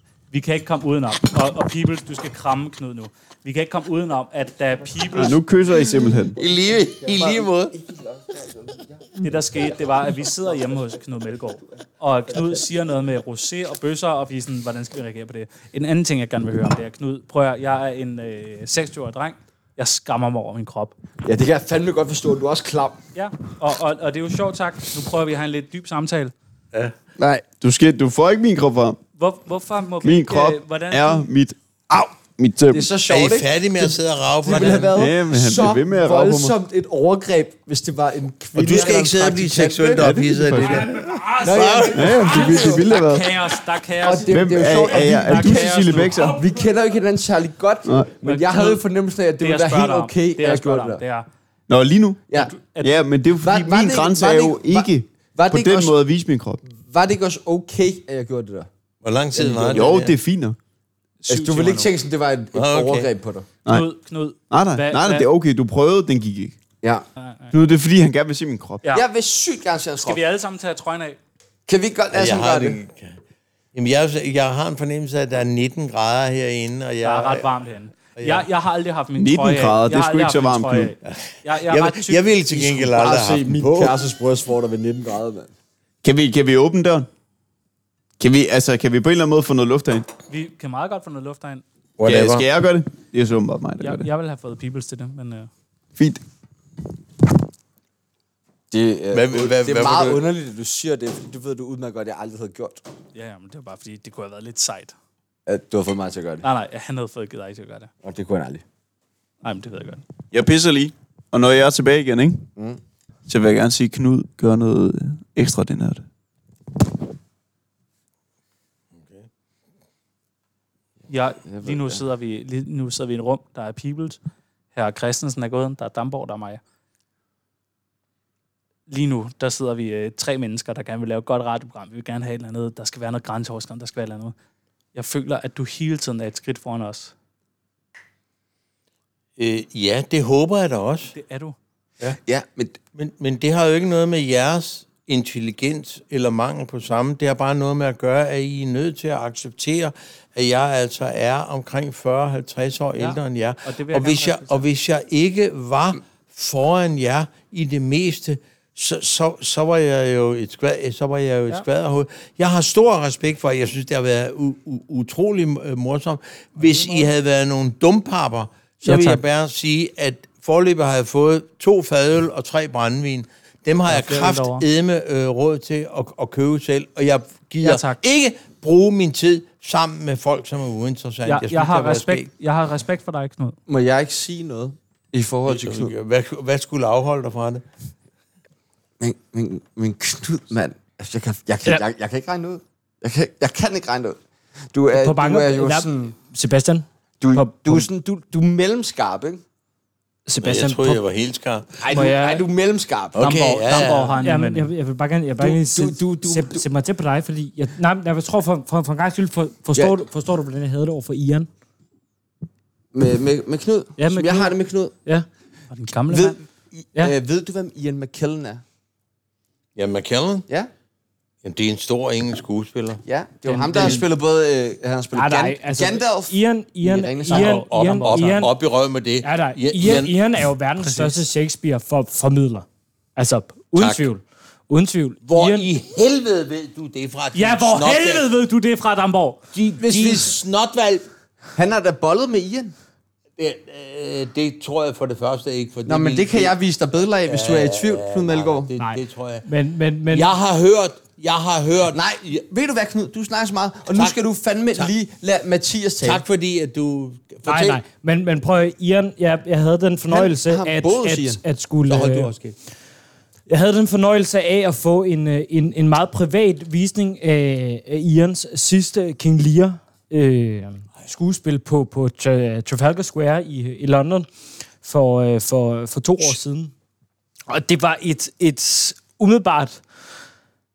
Vi kan ikke komme udenom. Og, og Peoples, du skal kramme Knud nu. Vi kan ikke komme udenom, at da Peoples, Nu kysser I simpelthen. I lige, i lige måde. det der skete, det var, at vi sidder hjemme hos Knud Melgaard. Og Knud siger noget med rosé og bøsser, og vi er sådan, hvordan skal vi reagere på det? En anden ting, jeg gerne vil høre om, det er, Knud, prøv at, jeg er en øh, 26-årig dreng. Jeg skammer mig over min krop. ja, det kan jeg fandme godt forstå. Du er også klam. Ja, og, og, og det er jo sjovt, tak. Nu prøver vi at have en lidt dyb samtale. Nej. Du, skal, du får ikke min krop frem. Hvor, hvorfor må vi Min ikke... krop øh, hvordan, er mit... Au! Mit tøm. Det er så Er sjovt, I ikke? færdige med at sidde og rave på Det ville have den? været Jamen, han så blev ved med at rage på mig. voldsomt et overgreb, hvis det var en kvinde. Og du skal eller ikke sidde og en blive praktikant. seksuelt ophidset af det der. Ah, Ja, jamen, det, ville- det ville have været... Kaos, der er Og kaos. det, Hvem det er jo er, sjovt, er, er, er er du kaos Cecilie nu. Bexer? og vi kender jo ikke hinanden særlig godt, Nej. men jeg havde jo fornemmelsen af, at det Det, jeg ville være spørger helt dig om, okay, det, jeg at spørger gjorde dig om, det. det er, Nå, lige nu? Ja. at- Ja, men det er jo fordi, Var- var min det- grænse var er det- jo var- ikke var det på ikke den også- måde at vise min krop. Var det ikke også okay, at jeg gjorde det der? Hvor lang tid var det? Jo, der? det er fint nok. Altså, du ville ikke tænke sådan, det var et, et okay. overgreb på dig. Nej. Knud, Knud. Nej, nej, Hvad- nej, nej, hvad- det er okay. Du prøvede, den gik ikke. Ja. Nu er det, fordi han gerne vil se min krop. Ja. Jeg vil sygt gerne se hans Skal krop. vi alle sammen tage trøjen af? Kan vi ikke godt lade jeg sådan har gøre det? det. Jamen, jeg, er jo så- jeg har en fornemmelse af, at der er 19 grader herinde, og jeg... Der er ret varmt herinde. Jeg, jeg har aldrig haft min 19 trøje af. grader, det er Jeg har sgu aldrig ikke så haft min varmt, trøje af. Jeg, jeg, er Jeg, ret tyk. jeg ville til gengæld aldrig have haft den på. kærestes bryst, hvor der ved 19 grader, mand. Kan vi, kan vi åbne døren? Kan vi, altså, kan vi på en eller anden måde få noget luft herind? Vi kan meget godt få noget luft derind. Skal, skal jeg gøre det? Det er så åbenbart mig, der gør Jeg, det. jeg ville have fået peoples til det, men... Øh, Fint. Det, øh, Hvad- det hvad- er hvad meget var det? underligt, at du siger det, fordi det ved du udmærket godt, at jeg aldrig havde gjort. Ja, ja, men det var bare fordi, det kunne have været lidt sejt. At du har fået mig til at gøre det. Nej, nej, han havde fået givet dig til at gøre det. Og det kunne han aldrig. Nej, men det ved jeg godt. Jeg pisser lige. Og når jeg er tilbage igen, ikke? Mm. Så vil jeg gerne sige, Knud, gør noget øh, ekstraordinært. Ja, lige nu sidder vi, lige nu sidder vi i et rum, der er peoplet. Her Christensen er gået, der er Damborg, der er mig. Lige nu, der sidder vi øh, tre mennesker, der gerne vil lave et godt radioprogram. Vi vil gerne have et eller andet. Der skal være noget grænseoverskridende, der skal være et eller andet. Jeg føler, at du hele tiden er et skridt foran os. Øh, ja, det håber jeg da også. Det er du. Ja, ja men... men... Men det har jo ikke noget med jeres intelligens eller mangel på samme. Det har bare noget med at gøre, at I er nødt til at acceptere, at jeg altså er omkring 40-50 år Ja, ja. ældre end jer. og det vil jeg og, gerne hvis jeg, og hvis jeg ikke var foran jer i det meste, så, så, så var jeg jo et, skvad, så var jeg jo et Ja. ja. skvaderhoved. Jeg har stor respekt for, at jeg synes, det har været u, u, utrolig øh, morsomt. Hvis I havde været nogle dumpapper, Ja, så ja, vil tak. jeg bare sige, at forløbet har jeg fået to fadøl og tre brændvin. Dem har Der er jeg flere øl kraftedme øh, råd til at, at købe selv, og jeg gider Ja, ja, tak. ikke bruge min tid sammen med folk, som er uinteressante. Jeg, jeg, har det har været respekt, jeg har respekt for dig, Knud. Må jeg ikke sige noget i forhold til Knud? Hvad, hvad skulle afholde dig fra det? Men, men, men Knud, mand. Altså, jeg, kan, jeg, kan, Ja. jeg, jeg kan ikke regne det ud. Jeg kan, jeg kan ikke regne det ud. Du er, På du banker- er jo eller- sådan... Sebastian? Du, på, du, er sådan, du, du er mellemskarp, ikke? Sebastian, Men jeg troede, på- jeg var helt skarp. Ej, du, Må jeg- ej, du er mellemskarp. Okay, Damborg- ja, ja. Damborg har en Ja, men indvending. jeg, jeg vil bare gerne, jeg vil bare Du- gerne du- sætte, du- du- sætte, sætte mig til på dig, fordi jeg, nej, men jeg tror for, for, for en gang skyld, for, forstår, Ja. du, forstår du, hvordan jeg havde det over for Ian? Med, med, med Knud? Ja, Som med jeg Knud. har det med Knud. Ja. Og den gamle Ved, mand. ja. øh, ved du, hvem Ian McKellen er? Ja, McKellen? Ja. Jamen, det er en stor engelsk skuespiller. Ja, det var Den- ham, der har den- spillet både... Øh, han har spillet Nej, nej, Gan- altså, Gandalf. Ian, Ian, i Ringenes Ian, Herre. Og op, op, Ian- op, op i røven med det. Ja, nej. Ian- Ian, Ian- Ian er jo verdens Præcis. største Shakespeare-formidler. Altså, uden Tak. tvivl. Uden tvivl. Hvor Ian... i helvede ved du det fra? din Ja, hvor snotvalg? helvede ved du det fra, Damborg? Din, din snotvalg. Han har da bollet med Ian. Det, øh, det tror jeg for det første ikke. Fordi Nå, men det kan jeg vise dig bedre af, hvis du er i tvivl, Knud Melgaard. Det, det tror jeg. Men, men, men... Jeg har hørt, jeg har hørt... Nej, ved du hvad, Knud? Du snakker så meget, og nu skal du fandme lige lade Mathias tale. Tak fordi, at du... Nej, nej. Men, men prøv at Ian, jeg, jeg havde den fornøjelse Han har at, boet hos at, Ian. at, at skulle... Så hold øh, du også kæft. Jeg havde den fornøjelse af at få en, øh, en, en meget privat visning af, af Ians sidste King Lear øh, skuespil på, på Tra- Trafalgar Square i, i London for, øh, for, for to år siden. Og det var et, et umiddelbart